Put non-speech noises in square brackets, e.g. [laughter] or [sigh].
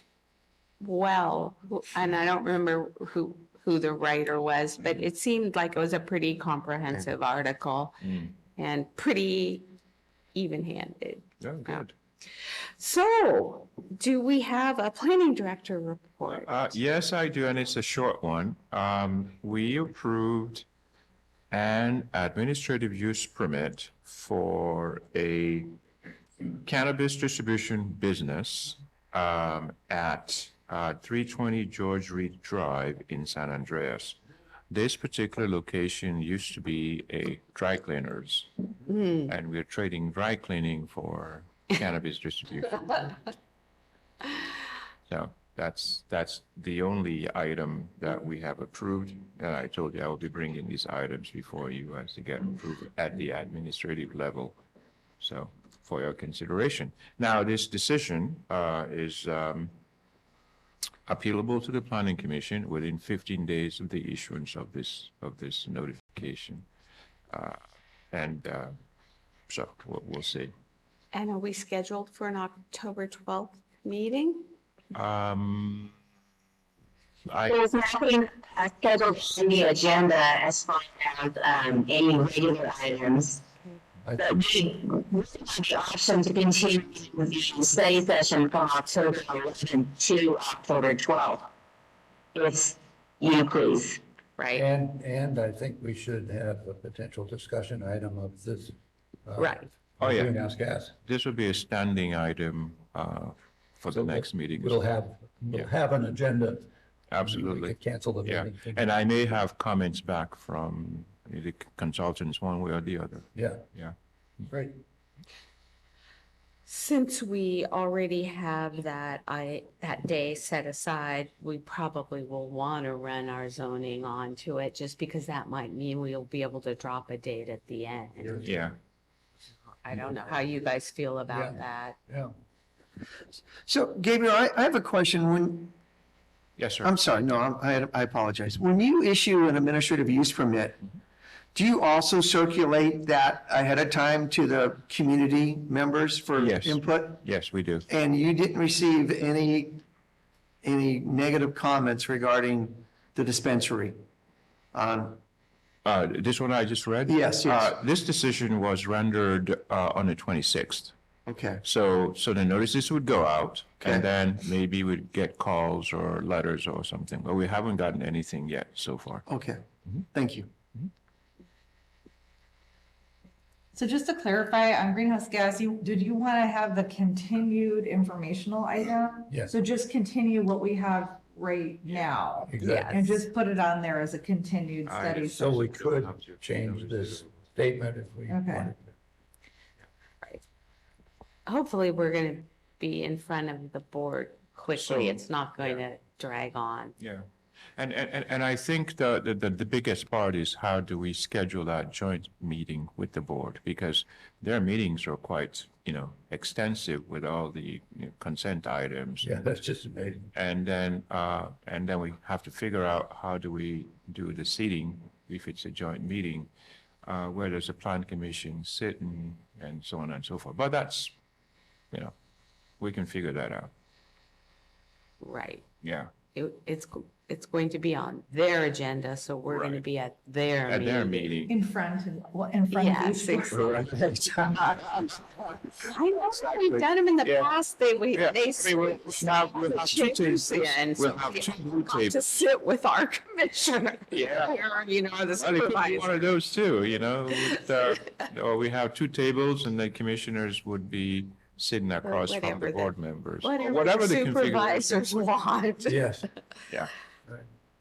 well, and I don't remember who, who the writer was, but it seemed like it was a pretty comprehensive article Mm. and pretty even-handed. Oh, good. So, do we have a planning director report? Uh, yes, I do, and it's a short one. Um, we approved an administrative use permit for a cannabis distribution business, um, at, uh, three twenty George Reed Drive in San Andreas. This particular location used to be a dry cleaners. And we're trading dry cleaning for cannabis distribution. So that's, that's the only item that we have approved. And I told you I will be bringing these items before you as to get approved at the administrative level. So for your consideration. Now, this decision uh, is um, appealable to the planning commission within 15 days of the issuance of this, of this notification. Uh, And uh, so we'll we'll see. And are we scheduled for an October 12th meeting? Um, I. There's nothing uh, scheduled in the agenda as far as um, any regular items. But we, we have the option to continue with the study session from October 11th to October 12th. If you please. Right, And, and I think we should have a potential discussion item of this. uh, Right. Oh, yeah. Greenhouse gas. This would be a standing item uh, for the So next meeting. We'll have, we'll have an agenda. We Absolutely, could Cancel the yeah. meeting. And I may have comments back from the consultants one way or the other, Yeah, yeah. great. since we already have that, I, that day set aside, we probably will want to run our zoning onto it, just because that might mean we'll be able to drop a date at the end. Yeah, I don't know how you guys feel about that. Yeah. So Gabriel, I, I have a question. When, yes, sir. I'm sorry, no, I'm- I, I apologize. When you issue an administrative use permit, do you also circulate that ahead of time to the community members for Yes. input? Yes, we do. And you didn't receive any, any negative comments regarding the dispensary? Um, Uh, This one I just read? Yes, yes. Uh, This decision was rendered uh, on the 26th. okay, So, so the notices would go out Okay. and then maybe we'd get calls or letters or something, but we haven't gotten anything yet so far. okay. Thank you. So just to clarify on greenhouse gas, you, did you want to have the continued informational item? Yes. So just continue what we have right now Exactly. and just put it on there as a continued I study. So we could change this statement if we Okay. wanted. Hopefully, we're going to be in front of the board quickly. So- It's not going to drag on. Yeah, and, and, and- and I think the, the- the, the biggest part is how do we schedule that joint meeting with the board? Because their meetings are quite, you know, extensive with all the you know, consent items. Yeah, that's [laughs] just amazing. And then, uh, and then we have to figure out how do we do the seating, if it's a joint meeting, uh, where does the plan commission sit and, and so on and so forth. But that's, you know, we can figure that out, Right. yeah. It, it's, it's going to be on their agenda, so we're going to Right. be at their At their meeting. meeting, In front and, well, in front Yeah, of each. six- one. I know, we've done them in the Yeah. past, they, we, Yeah, they. I mean, we'll- we'll have- we'll [laughs] have two tables. And We'll so have we two blue got to tables. sit with our commissioner. [laughs] Yeah. Or, You know, the Well, it could be one supervisor. of those too, you know, [laughs] with, uh, or we have two tables and the commissioners would be sitting across from whatever the the- board members. or Whatever the the configuration. supervisors want. Yes. Yeah.